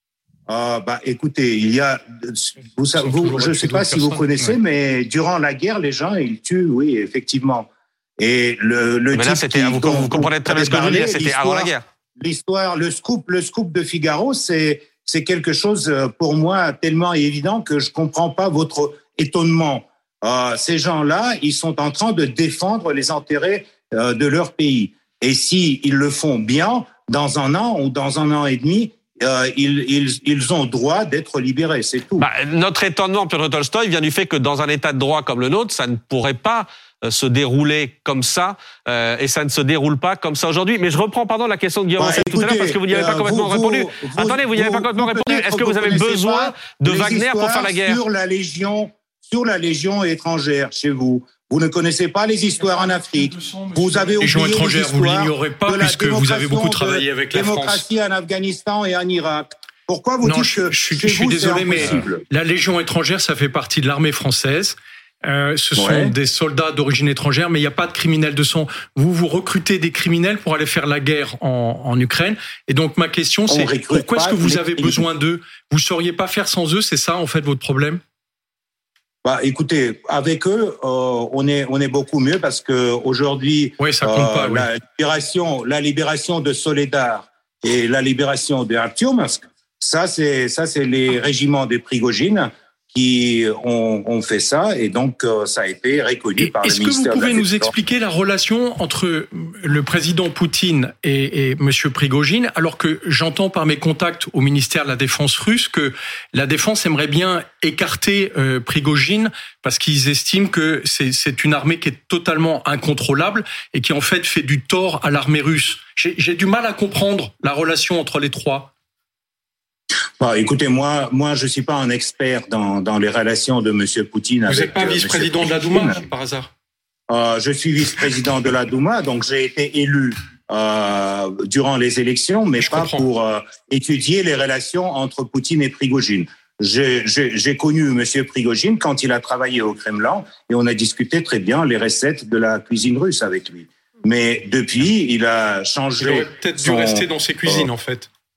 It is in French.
ah, bah, écoutez, il y a, vous, vous je ne sais pas si vous connaissez, mais durant la guerre, les gens, ils tuent, oui, effectivement. Et le, le mais là, c'était, vous, vous, comprenez très bien ce que je veux dire, c'était avant la guerre. L'histoire, le scoop, le scoop de Figaro, c'est, c'est quelque chose euh, pour moi tellement évident que je comprends pas votre étonnement. Euh, ces gens-là, ils sont en train de défendre les intérêts euh, de leur pays. Et si ils le font bien, dans un an ou dans un an et demi, euh, ils, ils, ils, ont droit d'être libérés, c'est tout. Bah, notre étonnement, Piotr Tolstoï, vient du fait que dans un état de droit comme le nôtre, ça ne pourrait pas euh, se dérouler comme ça, euh, et ça ne se déroule pas comme ça aujourd'hui. Mais je reprends, pardon, la question de Guillaume bah, tout à l'heure, parce que vous n'y avez pas euh, complètement répondu. Attendez, vous n'y avez pas complètement répondu. Est-ce que vous avez besoin de Wagner pour faire la guerre? Sur la Légion, sur la Légion étrangère chez vous, vous ne connaissez pas les histoires en Afrique. Vous avez oublié les étrangères, vous l'ignorez pas puisque vous avez beaucoup travaillé avec la France. Démocratie en Afghanistan et en Irak. Pourquoi vous dites je, que je, je suis désolé, mais la Légion étrangère, ça fait partie de l'armée française. Euh, ce sont des soldats d'origine étrangère, mais il n'y a pas de criminels de sang. Vous vous recrutez des criminels pour aller faire la guerre en, en Ukraine. Et donc ma question, c'est pourquoi est-ce que vous avez besoin d'eux? Vous sauriez pas faire sans eux? C'est ça en fait votre problème? Bah, écoutez, avec eux, euh, on est on est beaucoup mieux parce que aujourd'hui, oui, ça compte pas, euh, la libération, la libération de Soledar et la libération de Artyomovsk, ça c'est ça c'est les régiments des Prigogine qui ont, ont, fait ça et donc euh, ça a été reconnu par le ministère. Est-ce que vous pouvez nous expliquer la relation entre le président Poutine et, et Monsieur Prigogine, alors que j'entends par mes contacts au ministère de la Défense russe que la défense aimerait bien écarter euh, Prigogine parce qu'ils estiment que c'est une armée qui est totalement incontrôlable et qui en fait fait du tort à l'armée russe. J'ai du mal à comprendre la relation entre les trois. Bah, écoutez, moi, moi, je suis pas un expert dans, dans les relations de Monsieur Poutine. Vous n'êtes pas euh, vice-président de la Douma, par hasard euh, Je suis vice-président de la Douma, donc j'ai été élu euh, durant les élections, mais pas pour euh, étudier les relations entre Poutine et Prigogine. J'ai connu Monsieur Prigogine quand il a travaillé au Kremlin et on a discuté très bien les recettes de la cuisine russe avec lui. Mais depuis, il a changé. Il aurait peut-être dû rester dans ses cuisines, en fait.